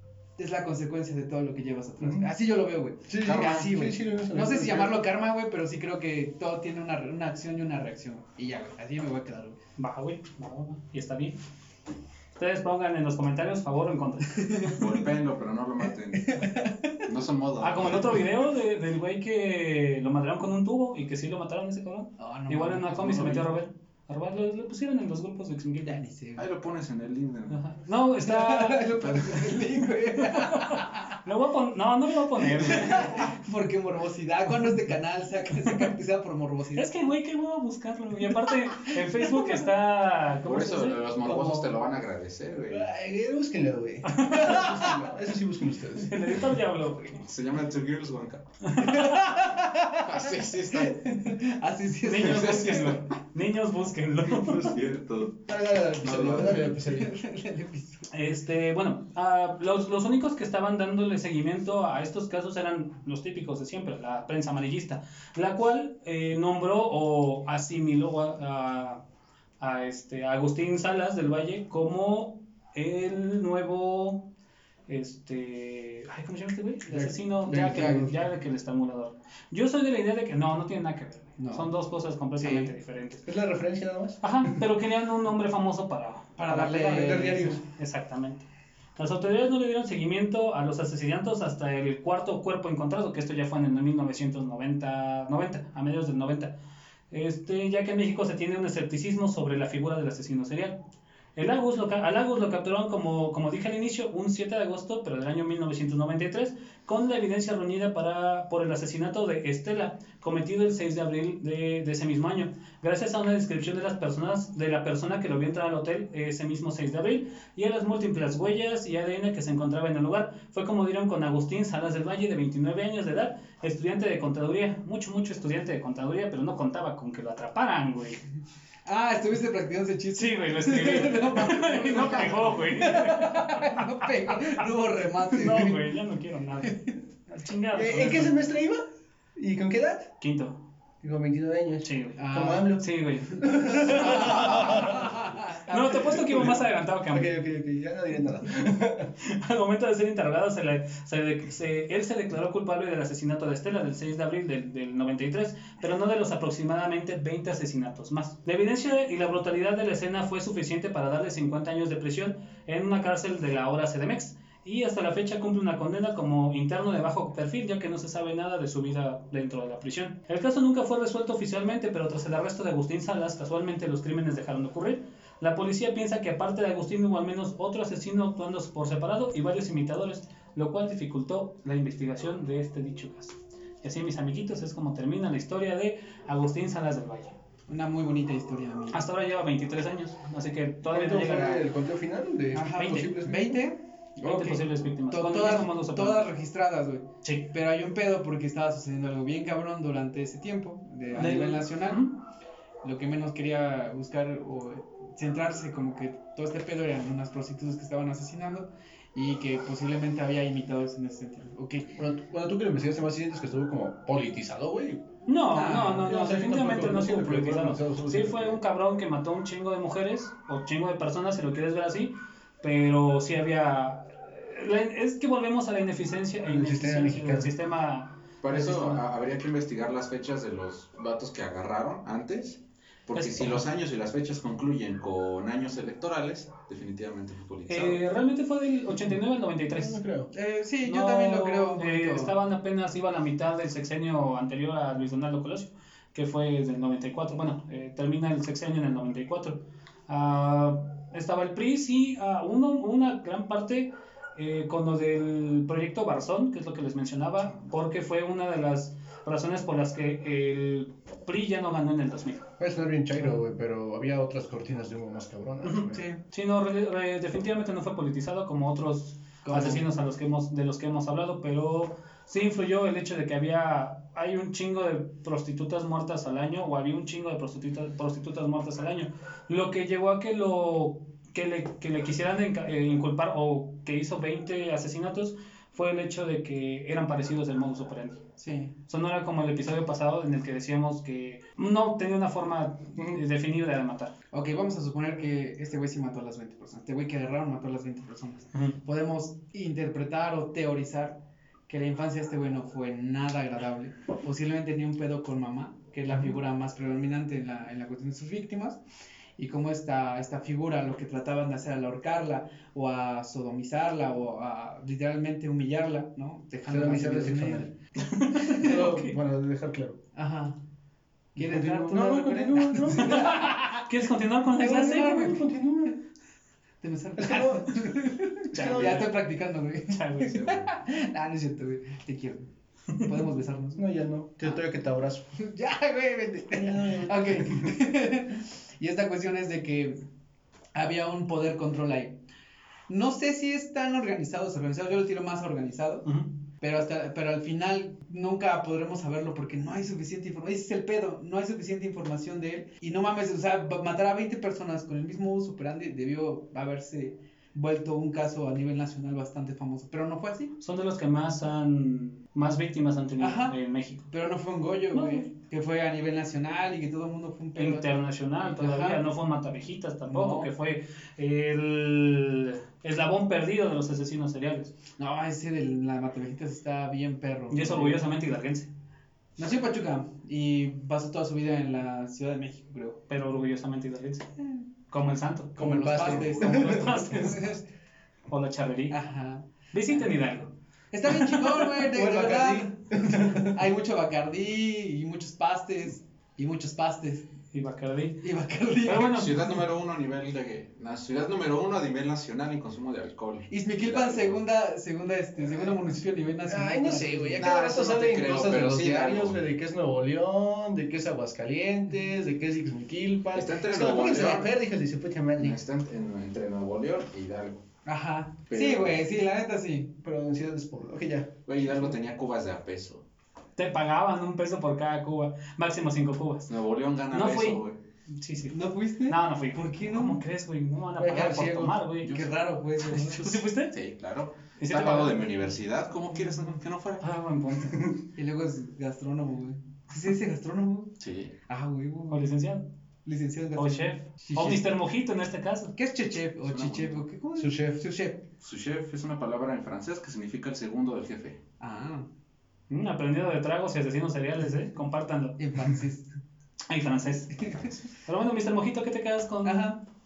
es la consecuencia de todo lo que llevas atrás. Así yo lo veo, güey. Sí, sí, Karma, sí, así, güey. sí, sí, en no sé si llamarlo karma, güey, pero sí creo que todo tiene una, re- una acción y una reacción. Y ya, güey. Así me voy a quedar, güey. Va, güey, va, va. Y está bien. Ustedes pongan en los comentarios favor o en contra. Golpéenlo, pero no lo maten. No son modos. Ah, como el otro video de- del güey que lo mataron con un tubo y que sí lo mataron ese cabrón. Ah, no Igual en una combi se metió a robar. A robar, lo, lo pusieron en los grupos de Ya Xingil. ni sé, Ahí lo pones en el link. Ajá. No, está. Lo pones en el link, güey. Lo voy a pon- No, no lo voy a poner. Porque morbosidad, cuando este canal saca, se caracteriza por morbosidad. Es que, güey, qué huevo buscarlo. Y aparte, en Facebook está. ¿Cómo Por eso los morbosos Como- te lo van a agradecer, güey. Búsquenlo, güey. Eso sí, busquen ustedes. El editor ya habló, güey. Se llama Two Girls One Cup. Así sí está. Así sí es. Niños, búsquenlo. Niños, búsquenlo. No es cierto. Dale, dale, dale. Este, bueno, ah, los, los únicos que estaban dándole seguimiento a estos casos eran los típicos de siempre, la prensa amarillista, la cual eh, nombró o asimiló a, a- a este, a Agustín Salas del Valle como el nuevo, este, ay, ¿cómo se llama este güey? El asesino, Jack, el- Jack- Jack el estrangulador. Yo soy de la idea de que no, no tiene nada que ver. No. son dos cosas completamente Sí. diferentes. ¿Es la referencia nada más? Ajá, pero querían un nombre famoso para, Para darle- pegarle. Vender diarios. Exactamente. Las autoridades no le dieron seguimiento a los asesinatos hasta el cuarto cuerpo encontrado, que esto ya fue en el 1990, 90, a mediados del 90. Este, ya que en México se tiene un escepticismo sobre la figura del asesino serial. El Agus lo, ca- al Agus lo capturaron, como, como dije al inicio, un 7 de agosto, pero del año 1993, con la evidencia reunida para, por el asesinato de Estela, cometido el 6 de abril de, de ese mismo año. Gracias a una descripción de las personas, de la persona que lo vio entrar al hotel ese mismo 6 de abril, y a las múltiples huellas y ADN que se encontraba en el lugar, fue como dieron con Agustín Salas del Valle, de 29 años de edad, estudiante de contaduría, mucho, mucho estudiante de contaduría, pero no contaba con que lo atraparan, güey. Ah, estuviste practicando ese chiste. Sí, güey, lo escribí. no, Y no pegó, güey. no pegó, no hubo remate. No, güey, ya no quiero nada. Al chingado. Eh, ¿En qué semestre iba? ¿Y con qué edad? Quinto. Digo, 29 años. Sí, güey. Ah. Como AMLO. Sí, güey. No, te apuesto que iba más adelantado que a Ok, ok, ok, ya no diré nada. Al momento de ser interrogado, se le, se le- se- él se declaró culpable del asesinato de Estela del 6 de abril del, del 93, pero no de los aproximadamente 20 asesinatos más. La evidencia y la brutalidad de la escena fue suficiente para darle 50 años de prisión en una cárcel de la hora CDMX. Y hasta la fecha cumple una condena como interno de bajo perfil, ya que no se sabe nada de su vida dentro de la prisión. El caso nunca fue resuelto oficialmente, pero tras el arresto de Agustín Salas, casualmente los crímenes dejaron de ocurrir. La policía piensa que aparte de Agustín hubo al menos otro asesino actuando por separado y varios imitadores, lo cual dificultó la investigación de este dicho caso. Y así, mis amiguitos, es como termina la historia de Agustín Salas del Valle. Una muy bonita historia, amigo. Hasta ahora lleva 23 años, así que todavía no ¿Cuánto llega el conteo final de Ajá, posibles 20, 20 Ok. posibles víctimas. to- todas, todas registradas, güey. Sí. Pero hay un pedo porque estaba sucediendo algo bien cabrón durante ese tiempo, de, a nivel nacional. Lo que menos quería buscar o centrarse como que todo este pedo eran unas prostitutas que estaban asesinando y que posiblemente había imitadores en ese sentido. Ok. Bueno, tú- bueno, tú que lo investigaste más sientes que estuvo como politizado, güey. No, Ah, no, no, no, definitivamente no estuvo politizado. Sí fue un cabrón que mató un chingo de mujeres o chingo de personas, si lo quieres ver así, pero sí había... es que volvemos a la ineficiencia El sistema ineficiencia mexicano. del sistema... Para eso sistema. a- habría que investigar las fechas de los vatos que agarraron antes. Porque Es- si los años y las fechas concluyen con años electorales, definitivamente fue politizado. Eh, realmente fue del 89 al No 93. creo. Eh, sí, yo No, también lo creo. eh, estaban apenas, iba a la mitad del sexenio anterior a Luis Donaldo Colosio, que fue del 94. Bueno, eh, termina el sexenio en el 94. Ah, estaba el PRI, sí, ah, uno, una gran parte eh, con lo del proyecto Barzón, que es lo que les mencionaba, porque fue una de las razones por las que el PRI ya no ganó en el 2000. Puede sonar bien chairo, güey, pero había otras cortinas de humo más cabronas. Sí. Sí, no, re- re- definitivamente no fue politizado como otros Como- asesinos a los que hemos, de los que hemos hablado, pero sí influyó el hecho de que había hay un chingo de prostitutas muertas al año o había un chingo de prostitutas, prostitutas muertas al año. Lo que llevó a que lo que le, que le quisieran eh, inculpar o que hizo 20 asesinatos fue el hecho de que eran parecidos del modus operandi. Sí. Eso no era como el episodio pasado en el que decíamos que no tenía una forma eh, definible de matar. Ok, vamos a suponer que este güey sí mató a las 20 personas. Este güey que agarraron mató a las 20 personas. Podemos interpretar o teorizar que la infancia de este güey no fue nada agradable. Posiblemente tenía un pedo con mamá, que es la figura más predominante en la, en la cuestión de sus víctimas. Y cómo esta, esta figura lo que trataban de hacer al ahorcarla o a sodomizarla o a literalmente humillarla, ¿no? Dejándola Sodomizar es sin sexo dinero. Solo, Ok. Bueno, dejar claro. Ajá. ¿Quieres dar tu No, no, continúa, no. ¿Quieres continuar con la clase? No, güey. continúa. Te me sal- Es que no- Chale. Ya estoy practicando, güey. Ya, güey. Ah, no es cierto, güey. Te quiero. Podemos besarnos. No, ya no. Te todavía que te abrazo. ya, güey, vete. ok. Y esta cuestión es de que había un poder control ahí. No sé si es tan organizado, desorganizado. Yo lo tiro más organizado. Pero, hasta, pero al final nunca podremos saberlo porque no hay suficiente información. Ese es el pedo, no hay suficiente información de él. Y no mames, o sea, matar a 20 personas con el mismo uso operandi debió haberse vuelto un caso a nivel nacional bastante famoso. Pero no fue así. Son de los que más han más víctimas han tenido Ajá. en México. Pero no fue un Goyo, güey. Que fue a nivel nacional y que todo el mundo fue un pedo. Internacional todavía, Ajá. no fue Matavejitas tampoco, No. que fue el eslabón perdido de los asesinos seriales. No, ese de la Matavejitas está bien perro. Y es orgullosamente hidalguense, Nació en Pachuca y pasó toda su vida en la Ciudad de México, creo. pero orgullosamente hidalguense. Como el santo, Como, el los paste. pastes. como los pastes. o la charrería. Ajá. Visiten Hidalgo. Está bien chingón, güey, de, de verdad. Hay mucho Bacardí y muchos pastes y muchos pastes Y Bacardí. y Bacardí. Pero bueno, Ciudad número uno a nivel de na- ciudad número uno a nivel nacional en consumo de alcohol. Izmiquilpan, segunda, segunda, este, segundo municipio a nivel nacional. Ay, no sé, güey. Nah, Acá eso rato no creo, cosas de los sí, diarios, güey, de que es Nuevo León, de que es Aguascalientes, de que es Ixmiquilpan. Está entre Nuevo León. a hijos de su puta madre. Está en- en- entre Nuevo León e Hidalgo. Ajá. Pero- Sí, güey, sí, la neta sí. Pero en ciudades por... Ok, ya. Güey, Hidalgo tenía cubas de a peso. te pagaban un peso por cada cuba, máximo cinco cubas. Nuevo León gana No peso, güey. Sí, sí. ¿No fuiste? No, no fui. ¿Por qué no? ¿Cómo crees, güey? No van a pagar por ciego. tomar, güey. Qué raro, güey. ¿Tú sí fuiste? Sí, claro. ¿Y si Está lado pagaron? de mi universidad. ¿Cómo quieres que no fuera? Ah, buen punto. Y luego es gastrónomo, güey. ¿Sí se dice gastrónomo? Sí. Ah, güey, O güey. licenciado. Licenciado en O chef. O chef. Mr. Mojito en este caso. ¿Qué es chechef o chichef? o qué? ¿Cómo Su chef. Su chef. Su chef es una palabra en francés que significa el segundo del jefe. Ah, Mm, aprendido de tragos y asesinos seriales, ¿eh? Compártanlo. en francés. Ay, francés. Pero bueno, Mr. Mojito, ¿qué te quedas con? Ajá.